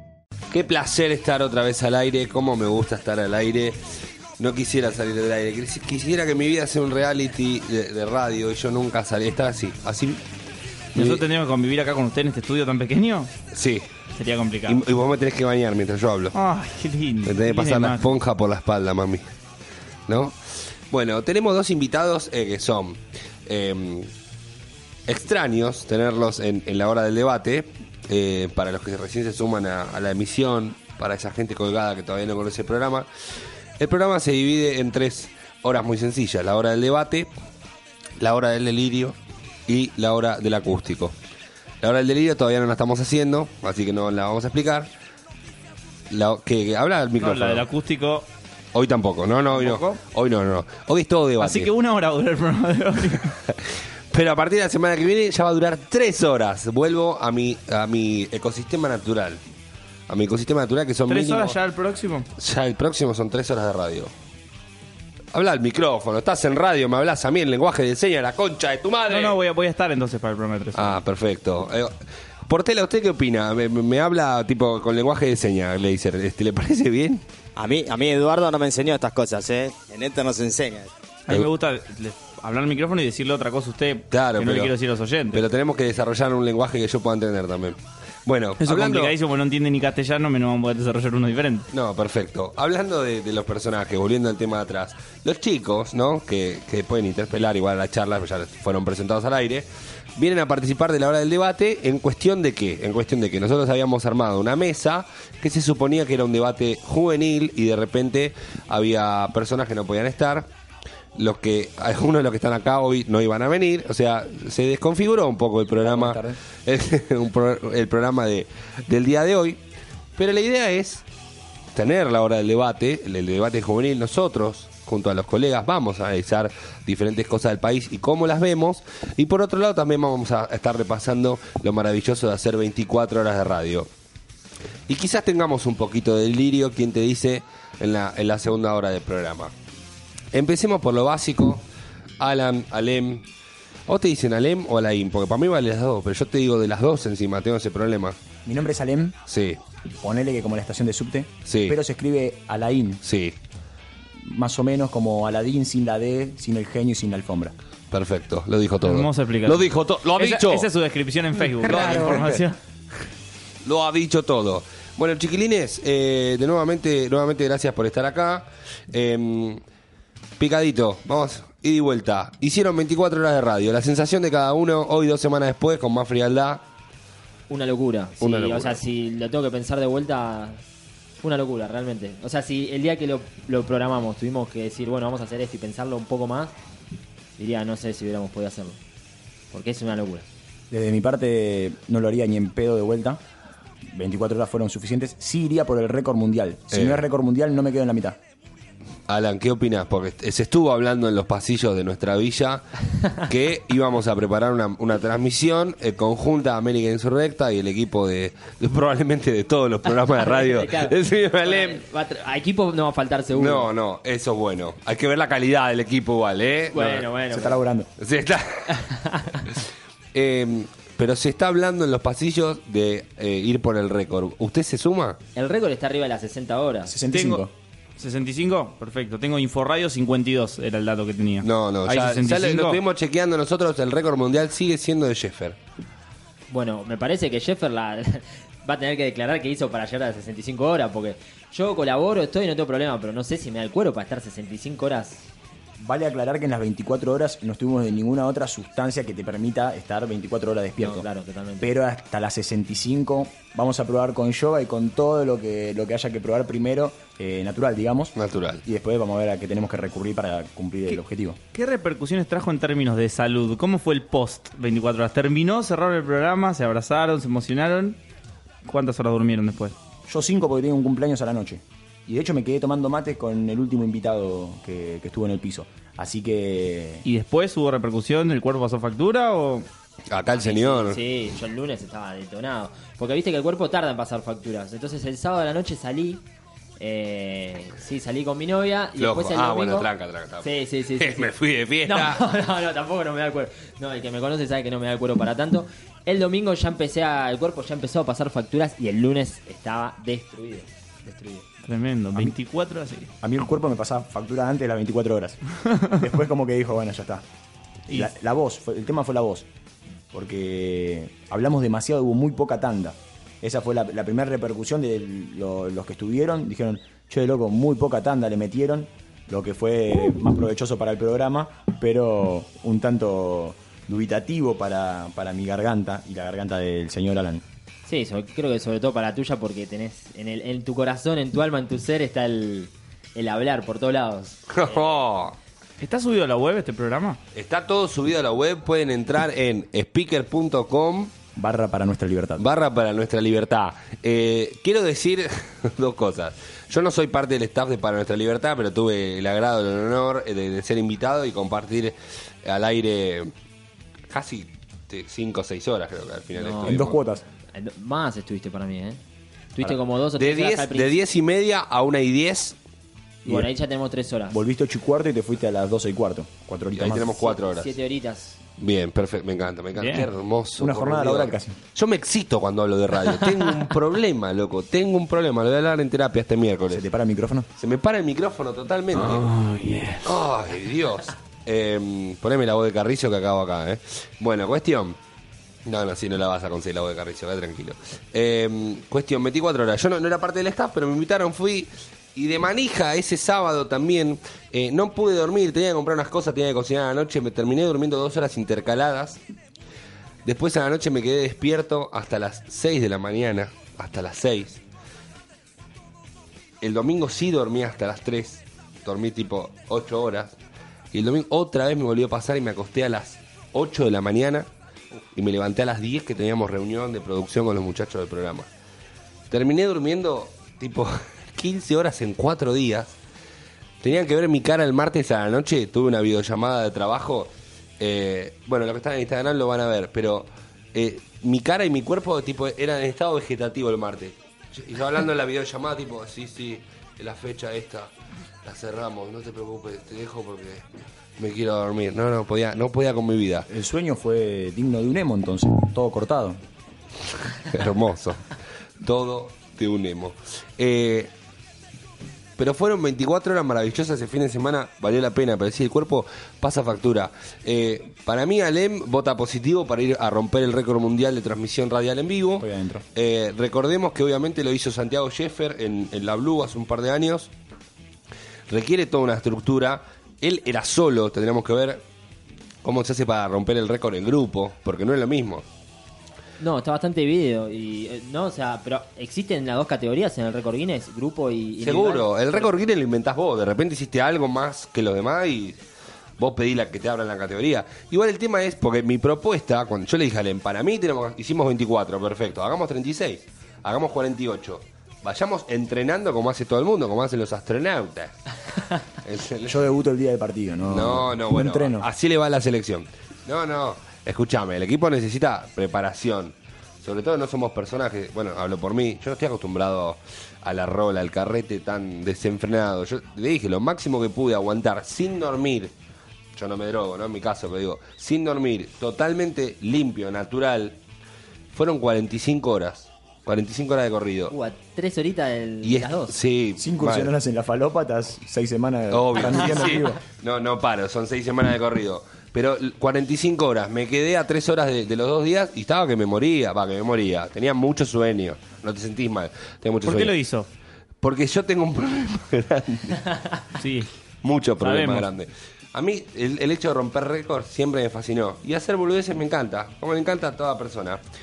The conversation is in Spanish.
Qué placer estar otra vez al aire, cómo me gusta estar al aire. No quisiera salir del aire, Quis- quisiera que mi vida sea un reality de, de radio y yo nunca salí. Estaba así, así. Nosotros tendríamos que convivir acá con usted en este estudio tan pequeño. Sí. Sería complicado. Y, y vos me tenés que bañar mientras yo hablo. Ay, qué lindo. Me tenés que Linda pasar la imagen. esponja por la espalda, mami. ¿No? Bueno, tenemos dos invitados eh, que son eh, extraños tenerlos en, en la hora del debate. eh, para los que recién se suman a, a la emisión, para esa gente colgada que todavía no conoce el programa. El programa se divide en tres horas muy sencillas: la hora del debate, la hora del delirio y la hora del acústico. La hora del delirio todavía no la estamos haciendo, así que no la vamos a explicar. La, que, que habla el No, micrófono. la del acústico. Hoy tampoco, no, no, hoy no. ¿Tampoco? Hoy no, no. Hoy es todo debate. Así que una hora duró el programa de hoy. Pero a partir de la semana que viene ya va a durar tres horas. Vuelvo a mi, a mi ecosistema natural. A mi ecosistema natural que son ¿Tres mínimo- horas ya al próximo? Ya el próximo son tres horas de radio. Habla al micrófono, estás en radio, me hablas a mí en lenguaje de señas, la concha de tu No, madre. no, voy a, voy a estar entonces para el programa de tres horas. Ah, perfecto. Eh, Portela, ¿usted qué opina? Me, me- me habla tipo con lenguaje de señas, le dice, este, ¿le parece bien? A mí, a mí Eduardo no me enseñó estas cosas, ¿eh? En esta nos enseña. A mí me gusta le- hablar al micrófono y decirle otra cosa a usted eh. Claro, que no pero, le quiero decir a los oyentes. pero tenemos que desarrollar un lenguaje que yo pueda entender también. Bueno, Eso es hablando, complicadísimo porque no entiende ni castellano, menos vamos a poder desarrollar uno diferente. No, perfecto. Hablando de, de los personajes, volviendo al tema de atrás, los chicos, ¿no? Que, que pueden interpelar igual a la charla, ya fueron presentados al aire, vienen a participar de la hora del debate en cuestión de qué, en cuestión de que nosotros habíamos armado una mesa que se suponía que era un debate juvenil y de repente había personas que no podían estar. Los que, algunos de los que están acá hoy no iban a venir, o sea, se desconfiguró un poco el programa, un pro- el programa de, del día de hoy. Pero la idea es tener la hora del debate, el, el debate juvenil, nosotros, junto a los colegas, vamos a analizar diferentes cosas del país y cómo las vemos. Y por otro lado, también vamos a estar repasando lo maravilloso de hacer 24 horas de radio. Y quizás tengamos un poquito de delirio, quien te dice, en la, en la segunda hora del programa. Empecemos por lo básico. Alan, Alem. ¿A ¿Vos te dicen Alem o Alain? Porque para mí vale las dos, pero yo te digo de las dos encima, tengo ese problema. Mi nombre es Alem, Sí, ponele que como la estación de subte, Sí. pero se escribe Alain, sí. más o menos como Aladín sin la D, sin el genio y sin la alfombra. Perfecto, lo dijo todo. Hermosa explicación. Lo dijo todo, lo ha Esa- dicho. Esa es su descripción en Facebook. toda la Claro. información. Lo ha dicho todo. Bueno, chiquilines, eh, de nuevamente, nuevamente gracias por estar acá. Em, picadito, vamos, ida y vuelta. Hicieron 24 horas de radio. La sensación de cada uno, hoy dos semanas después, con más frialdad. Una locura. Sí, Una locura. O sea, si lo tengo que pensar de vuelta, fue una locura, realmente. O sea, si el día que lo, lo programamos tuvimos que decir, bueno, vamos a hacer esto y pensarlo un poco más, diría, no sé si hubiéramos podido hacerlo. Porque es una locura. Desde mi parte no lo haría ni en pedo de vuelta. 24 horas fueron suficientes. Sí iría por el récord mundial. Si Eh. no es récord mundial, no me quedo en la mitad. Alan, ¿qué opinas? Porque est- se estuvo hablando en los pasillos de nuestra villa que íbamos a preparar una, una transmisión eh, conjunta a América Insurrecta y el equipo de, de probablemente de todos los programas de radio. Claro. El señor Alem. Va a tra- a equipo no va a faltar seguro. No, no, eso es bueno. Hay que ver la calidad del equipo igual, ¿eh? Bueno, No, bueno. Se está laburando. se está- Eh, pero se está hablando en los pasillos de eh, ir por el récord. ¿Usted se suma? El récord está arriba de las 60 horas. 65. Tengo- 65, perfecto. Tengo Inforradio 52, era el dato que tenía. No, no, Hay ya, ya 65. lo, lo estuvimos chequeando nosotros. El récord mundial sigue siendo de Sheffer. Bueno, me parece que Sheffer la, va a tener que declarar que hizo para llegar a las 65 horas, porque yo colaboro, estoy, no tengo problema, pero no sé si me da el cuero para estar 65 horas. Vale aclarar que en las 24 horas no estuvimos de ninguna otra sustancia que te permita estar 24 horas despierto. No, claro, totalmente. Pero hasta las 65 vamos a probar con yoga y con todo lo que, lo que haya que probar primero, eh, natural, digamos. Natural. Y después vamos a ver a qué tenemos que recurrir para cumplir el objetivo. ¿Qué repercusiones trajo en términos de salud? ¿Cómo fue el post 24 horas? ¿Terminó, cerraron el programa, se abrazaron, se emocionaron? ¿Cuántas horas durmieron después? Yo cinco porque tenía un cumpleaños a la noche. Y de hecho me quedé tomando mates con el último invitado que, que estuvo en el piso. Así que. ¿Y después hubo repercusión? ¿El cuerpo pasó factura o...? Acá el señor. Sí, yo el lunes estaba detonado. Porque viste que el cuerpo tarda en pasar facturas. Entonces el sábado de la noche salí. eh, sí, salí con mi novia. Y Flojo. después el Ah, domingo- bueno, tranca, tranca, tranca. Sí, sí, sí. sí, sí. me fui de fiesta. No, no, no, tampoco no me da el cuero. No, el que me conoce sabe que no me da el cuero para tanto. El domingo ya empecé a. El cuerpo ya empezó a pasar facturas y el lunes estaba destruido. Destruido. Tremendo, 24 así. A mí el cuerpo me pasaba factura antes de las 24 horas. Después como que dijo, bueno, ya está. Y- La, la voz, fue- el tema fue la voz. Porque hablamos demasiado, hubo muy poca tanda. Esa fue la, la primera repercusión de lo- los que estuvieron. Dijeron, che, loco, muy poca tanda le metieron. Lo que fue más provechoso para el programa, pero un tanto dubitativo para, para mi garganta y la garganta del señor Alan. Sí, so- creo que sobre todo para la tuya porque tenés. En, el, en tu corazón, en tu alma, en tu ser está el, el hablar por todos lados. Oh. ¿Está subido a la web este programa? Está todo subido a la web. Pueden entrar en speaker.com Barra para nuestra libertad. barra para nuestra libertad. Eh, quiero decir dos cosas. Yo no soy parte del staff de Para Nuestra Libertad, pero tuve el agrado, el honor eh, de, de ser invitado y compartir al aire casi 5 o 6 horas, creo que al final. No. estuvimos. En dos cuotas. Eh, Más estuviste para mí, ¿eh? Estuviste como dos o De tres horas al 10, de principio. 10 y media a 1 y 10, Y bueno, ahí ya tenemos tres horas. Volviste ocho y cuarto y te fuiste a las 12 y cuarto. Cuatro y horitas ahí más. tenemos 4 horas. Siete horitas. Bien, perfecto, me encanta, me encanta. Bien. Qué hermoso. Una jornada corrido. laboral casi. Yo me excito cuando hablo de radio. Tengo un problema, loco. Tengo un problema. Lo voy a hablar en terapia este miércoles. ¿Se te para el micrófono? Se me para el micrófono totalmente. Ay, Dios. Eh, poneme la voz de Carrizo que acabo acá, ¿eh? Bueno, cuestión. No, no, sí, no la vas a conseguir la voz de Carrizo, quedá tranquilo. Eh, cuestión, 24 horas. Yo no, no era parte del staff, pero me invitaron, fui. Y de manija ese sábado también, eh, no pude dormir, tenía que comprar unas cosas, tenía que cocinar a la noche, me terminé durmiendo dos horas intercaladas. Después a la noche me quedé despierto hasta las 6 de la mañana, hasta las 6. El domingo sí dormí hasta las 3. Dormí tipo 8 horas. Y el domingo otra vez me volvió a pasar y me acosté a las 8 de la mañana. Y me levanté a las 10 que teníamos reunión de producción con los muchachos del programa. Terminé durmiendo tipo 15 horas en 4 días. Tenían que ver mi cara el martes a la noche. Tuve una videollamada de trabajo. Eh, bueno, los que están en Instagram lo van a ver, pero eh, mi cara y mi cuerpo tipo eran en estado vegetativo el martes. Y yo hablando en la videollamada, tipo, sí, sí, la fecha esta, la cerramos, no te preocupes, te dejo porque me quiero dormir. No, no, podía, no podía con mi vida. El sueño fue digno de un emo entonces, todo cortado. Hermoso. Todo de un emo. Eh, pero fueron 24 horas maravillosas ese fin de semana, valió la pena, pero sí, el cuerpo pasa factura. Eh, para mí, Alem vota positivo para ir a romper el récord mundial de transmisión radial en vivo. Estoy adentro. Eh, recordemos que obviamente lo hizo Santiago Sheffer en, en La Blue hace un par de años. Requiere toda una estructura. Él era solo, tendríamos que ver cómo se hace para romper el récord en grupo, porque no es lo mismo. No, está bastante dividido. Y, eh, no, o sea, pero existen las dos categorías en el récord Guinness, grupo y... y Seguro, individual. el récord Guinness lo inventás vos, de repente hiciste algo más que los demás y vos pedís la que te abran la categoría. Igual el tema es, porque mi propuesta, cuando yo le dije a Alem, para mí tenemos, hicimos 24, perfecto, hagamos 36, hagamos 48. Vayamos entrenando como hace todo el mundo, como hacen los astronautas. ¿Entendés? Yo debuto el día del partido, ¿no? No, no, bueno. ah, entreno. Así le va a la selección. No, no. Escúchame, el equipo necesita preparación. Sobre todo no somos personas que, bueno, hablo por mí, yo no estoy acostumbrado a la rola, al carrete tan desenfrenado. Yo le dije, lo máximo que pude aguantar sin dormir, yo no me drogo, ¿no? En mi caso, pero digo, sin dormir, totalmente limpio, natural, fueron 45 horas. 45 horas de corrido. Uh, a tres horitas del- y es- las dos. Sí, Cinco mal. incursionadas en las falópatas, seis semanas Obvio. transmitiendo sí, en sí. vivo. No, no paro, son seis semanas de corrido. Pero l- 45 horas, me quedé a tres horas de, de los dos días y estaba que me moría, va, que me moría. Tenía mucho sueño, no te sentís mal. Tenía mucho ¿Por qué sueño. lo hizo? Porque yo tengo un problema grande, Sí. mucho problema Sabemos. grande. A mí el, el hecho de romper récords siempre me fascinó. Y hacer boludeces me encanta, como le encanta a toda persona.